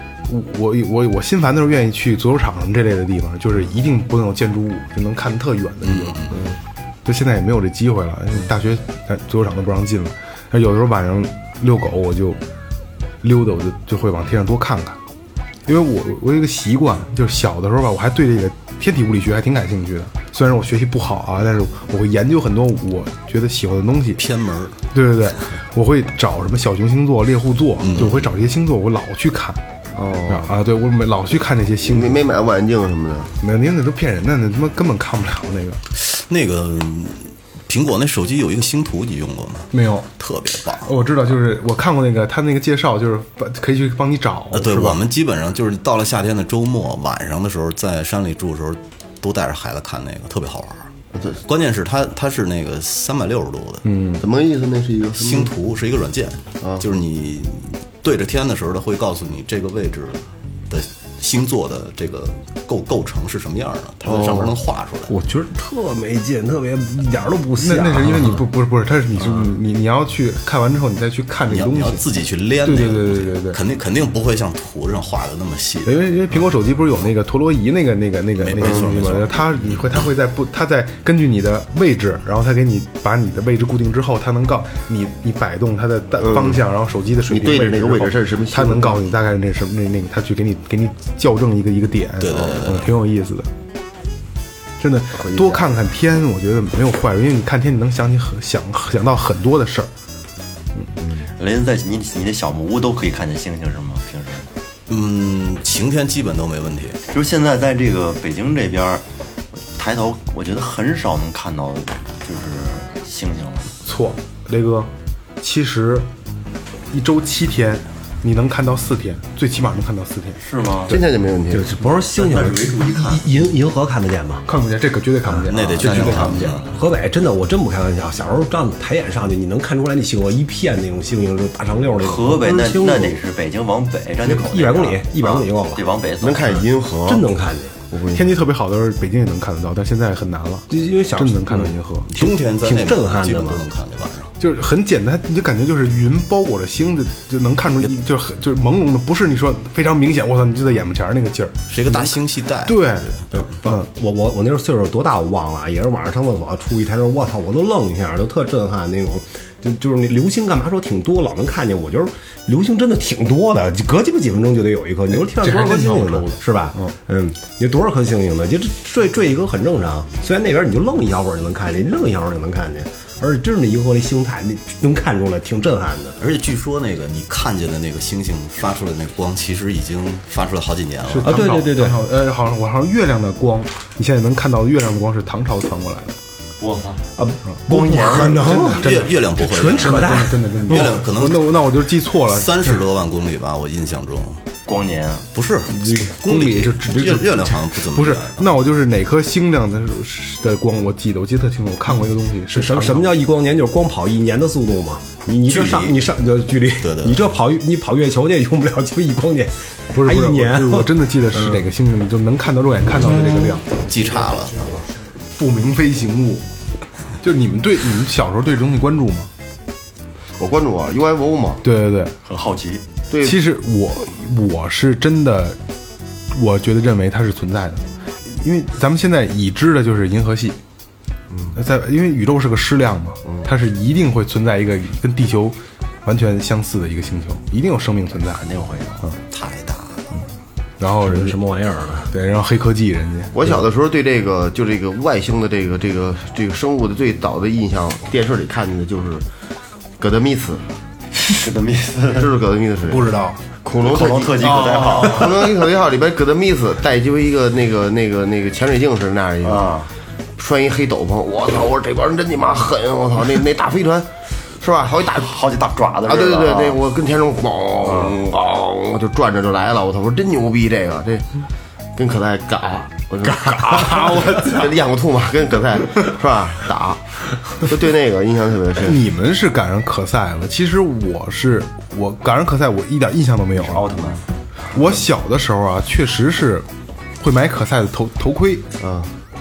我我我我心烦的时候愿意去足球场什么这类的地方，就是一定不能有建筑物，就能看得特远的地方。嗯，就现在也没有这机会了，因为大学哎足球场都不让进了。那有的时候晚上遛狗，我就溜达，我就就会往天上多看看。因为我我有一个习惯，就是小的时候吧，我还对这个天体物理学还挺感兴趣的。虽然我学习不好啊，但是我会研究很多我觉得喜欢的东西。偏门儿，对对对，我会找什么小熊星座、猎户座，嗯就我会找这些星座，我老去看。哦啊，对我每老去看那些星没嗯座，没买望远镜什么的，没有，您那都骗人的，那他妈根本看不了那个。那个嗯苹果那手机有一个星图，你用过吗？没有，特别棒。我知道，就是我看过那个他那个介绍，就是把可以去帮你找呃，，对是吧我们基本上就是到了夏天的周末晚上的时候，在山里住的时候，都带着孩子看那个，特别好玩儿。呃对关键是它它是那个三百六十度的，嗯，怎么个意思？那是一个星图是一个软嗯件，就是你对着天的时候，它会告诉你这个位置的星座的这个构构成是什么样的，它在上面能画出哦来。我觉得特没劲，特别一点儿都不那像。那是因为你啊不不是不是，他是你是你你要去看完之后，你再去看这你个要东你要西。自己去练对那对个东西，对对对对肯定肯定不会像图上画的那么细。因为因为苹果手机不是有那个陀螺仪那个那个那个那个东西吗？它你会它会在不它在根据你的位置，然后它给你把你的位置固定之后，它能告你你摆动它的单方向，然后手机的水平嗯你对着那个位位置这是什么它能告诉你大概那什么那那个，它去给你给你校正一个一个点，对对对，挺有意思的。真的多看看天，我觉得没有坏处，因为你看天，你能想起很想想到很多的事儿。雷子在你你的小木屋都可以看见星星是吗？平时，嗯，晴天基本都没问题。就是现在在这个北京这边儿，抬头我觉得很少能看到就是星星了。错，雷哥，其实一周七天，你能看到四天，最起码能看到四天，是吗？今天就没问题就。是不是星星，银银河看得见吗？看不见，这可绝对看不见，啊那得这站绝对上看不见。河北真的，我真不开玩笑。小时候站抬眼上去，你能看出来那星河一片那种星星，就是大长溜儿那种。河北那分清楚那得是北京往北张家口那边100儿公里100公里够了啊得往北走。能看见银河，真能看见，天气特别好的时候，北京也能看得到，但现在很难了，就因为小嗯真的能看到银河，冬天在挺内蒙震撼的基本嘛都能看见晚上。就是很简单，你就感觉就是云包裹着星，就就能看出一，就是很就是朦胧的，不是你说非常明显，我操，你就在眼巴前儿那个劲儿。是一个大星系带。对，嗯，我我我那时候岁数多大我忘了啊，也是晚上上厕所出一抬头，我操，我都愣一下，就特震撼那种。就就是那流星干嘛说挺多，老能看见。我觉得流星真的挺多的，隔鸡巴几分钟就得有一颗。你说天上多少颗星星呢？是吧？嗯你多少颗星星呢？就这坠坠一颗很正常。虽然那边你就愣一小会儿就能看见，愣一小会儿就能看见，而且真是那银河那星态，那能看出来，挺震撼的。而且据说那个你看见的那个星星发出来的那光，其实已经发出来好几年了。是啊唐对朝对对对唐朝呃，好像我好像月亮的光，你现在能看到的月亮的光是唐朝传过来的，我操！啊，不可能，月月亮不会纯扯淡。真的真的。月亮可能我那我那我就记错了，三十多万公里吧，我印象中光年啊，不是公里就直月月亮好像不怎么不是远啊，那我就是哪颗星亮的的光，我记得我记得特清楚，我看过一个东西是什么长什么叫一光年？就是光跑一年的速度嘛。你你距这离上你上就距离，对对你这跑你跑月球去也用不了就一光年，不是还不一是年 我，我真的记得是哪个星星，就能看到肉眼看到的这个亮，记差了。不明飞行物。就你们对你们小时候对这东西关注吗？我关注啊，UFO 嘛，对对对，很好奇。对，其实我我是真的，我觉得认为它是存在的，因为咱们现在已知的就是银河系，嗯，在因为宇宙是个矢量嘛，它是一定会存在一个跟地球完全相似的一个星球，一定有生命存在，肯定会有。太大了，然后人什么玩意儿啊呢？对，然后黑科技人家我小的时候对这个就这个外星的这个这个这个生物的最早的印象，电视里看见的就是戈德密 斯，是的意思。 这是戈德密斯谁？不知道，哦恐龙恐龙特技可代号，恐龙一口一号里边戈德密斯戴就一个那个那个那个潜水镜似的那样一个，啊穿一黑斗篷，我操！我说这帮人真你妈狠！我操，那那大飞船是吧？好几大 好几大爪子啊，对对对，那对，我跟田中咣啊咣我就转着就来了，我操，我说真牛逼这个这。跟可赛啊嘎，我说嘎，我 操，养过兔吗？跟可赛是吧？打，就对那个印象特别深。你们是赶上可赛了，其实我是我赶上可赛，我一点印象都没有了。奥特曼。我小的时候啊，确实是会买可赛的头头盔，嗯，